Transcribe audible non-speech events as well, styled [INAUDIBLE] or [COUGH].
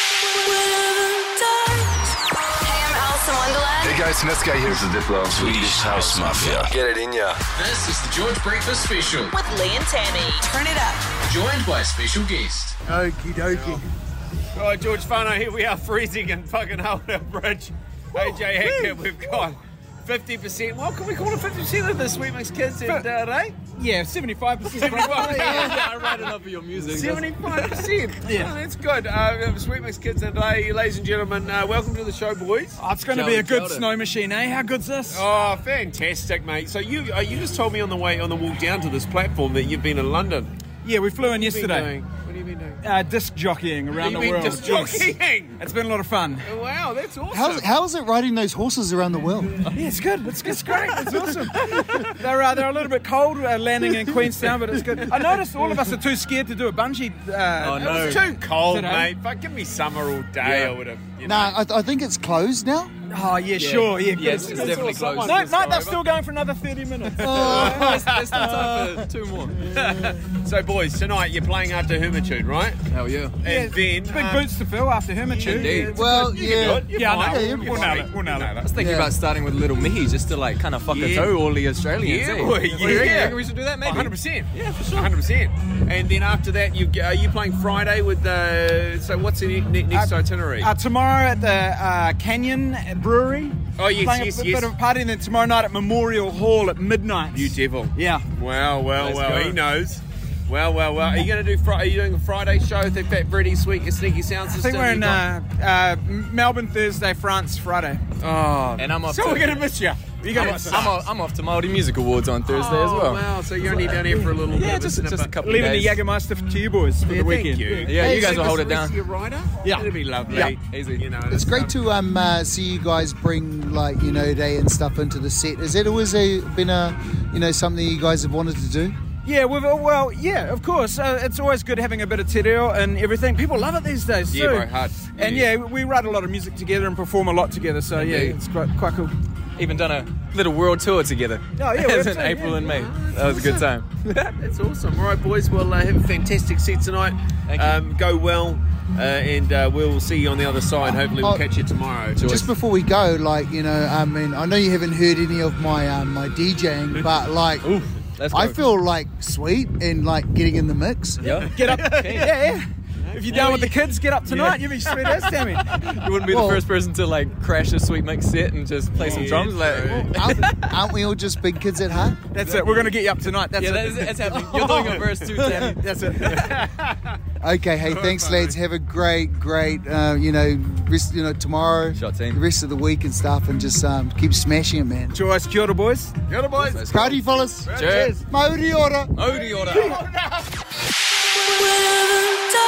Alice in Wonderland. Hey guys, Netsky here. This is Diplo. Swedish House Mafia. Get it in ya. This is the George Breakfast Special, With Lee and Tammy. Turn it up. joined by special guest. Okie dokie. Right, George Fano, here we are freezing in fucking Holden Bridge. AJ Hackett, we've got 50%. Well, can we call it 50% of the Sweet Mix Kids and uh, Ray? Yeah, 75%. 71. I read enough of your music. 75%. [LAUGHS] yeah. Oh, that's good. Uh, Sweet Mix Kids and Ray, ladies and gentlemen, uh, welcome to the show, boys. Oh, it's going to be a good snow machine, eh? How good's this? Oh, fantastic, mate. So you uh, you just told me on the way, on the walk down to this platform that you've been in London. yeah, we flew in What have you been doing? yesterday. What have you been doing? Uh, disc jockeying around You've the been world. disc [LAUGHS] Yes. jockeying? It's been a lot of fun. Wow, that's awesome. How's, how is it riding those horses around the world? [LAUGHS] Yeah, it's good. It's, it's great. It's awesome. they're, uh, they're a little bit cold uh, landing in Queenstown, but it's good. I noticed all of us are too scared to do a bungee. Uh, oh, it was too cold, Today. mate. Fuck, give me summer all day. I would have. You know. Nah, Uh, I, I think it's closed now. Oh, yeah, sure. Yeah, Yes, it's definitely close. No, no, they're still going for another 30 minutes. Oh. [LAUGHS] two more. So, boys, tonight you're playing after Hermitude, right? Hell yeah. And then Big uh, boots to fill after Hermitude. Indeed. Yeah, it's Well, good. you can do yeah. it. You're Yeah, fine. I know. Yeah, You're you're We'll fine. nail it. We'll nail I it. was thinking Yeah. about starting with Little Me just to like kind of fuck Yeah. a toe all the Australians. Yeah, eh? boy, What do you reckon? yeah. Reckon we should do that, maybe. 100%. Yeah, for sure. 100%. And then after that, you are you playing Friday with the. So, what's the ne- ne- next Uh, itinerary? Uh, tomorrow at the uh, Canyon Brewery. Oh, yes, playing yes, a bit, yes. bit of a party, and then tomorrow night at Memorial Hall at midnight. you devil. Yeah. Wow, well, Let's well, go. he knows. Well, well, well. Are you going to do? Fri- are you doing a Friday show with that Fat Freddy Sweet Sneaky Sound I System? think we're in You got- uh, uh, Melbourne Thursday, France Friday. oh, And I'm off. So to, we're gonna miss you. You I'm, gonna miss us. I'm off, I'm off to Māori Music Awards on Thursday as well. Oh, wow. So you're only down here for a little. bit Yeah, of just, a just a snipper. couple Leaving of days. the Jagermeister to you boys for Yeah, the weekend. Thank you. Yeah, Hey, you guys sing will hold us it the rest down. of Your rider? Yeah. it'll be lovely. Yeah, easy. You know, It's great to. to um, uh, see you guys bring like you know day and stuff into the set. Is it always a, been a you know something you guys have wanted to do? Yeah, we've, oh, well, yeah, of course. Uh, it's always good having a bit of te reo and everything. People love it these days, Yeah, too. bro, hard. And Yeah. yeah, we write a lot of music together and perform a lot together, so yeah, Indeed. it's quite, quite cool. Even done a little world tour together. [LAUGHS] Oh, yeah, we have in to, April yeah. and May. That was a good time. [LAUGHS] That's awesome. All right, boys. Well, uh, have a fantastic set tonight. Thank you. Um, go well, uh, and uh, we'll see you on the other side. Hopefully, we'll Oh. catch you tomorrow. Just before we go, like you know, I mean, I know you haven't heard any of my um, [LAUGHS] my DJing, but like Let's go. I feel like sweet and like getting in the mix. [LAUGHS] Yeah. Get up. yeah, yeah. If you're down with the kids, get up tonight. You'll be sweet as, Tammy. [LAUGHS] You wouldn't be Well- the first person to like crash a sweet mix set and just play some Yeah, drums. Like, true. Aren't, aren't we all just big kids at heart? That's it. We're going to get you up tonight. That's yeah, it. that is, that's happening. You're doing a verse [LAUGHS] too, [LAUGHS] Tammy. [LAUGHS] That's it. Okay, hey, thanks, lads. Have a great, great, uh, you know, rest, you know, tomorrow, Shot team. the rest of the week and stuff, and just um, keep smashing it, man. Joyce, kia ora, boys. Good boys. Proud of you, fellas. Cheers. Maori ora. Odi order.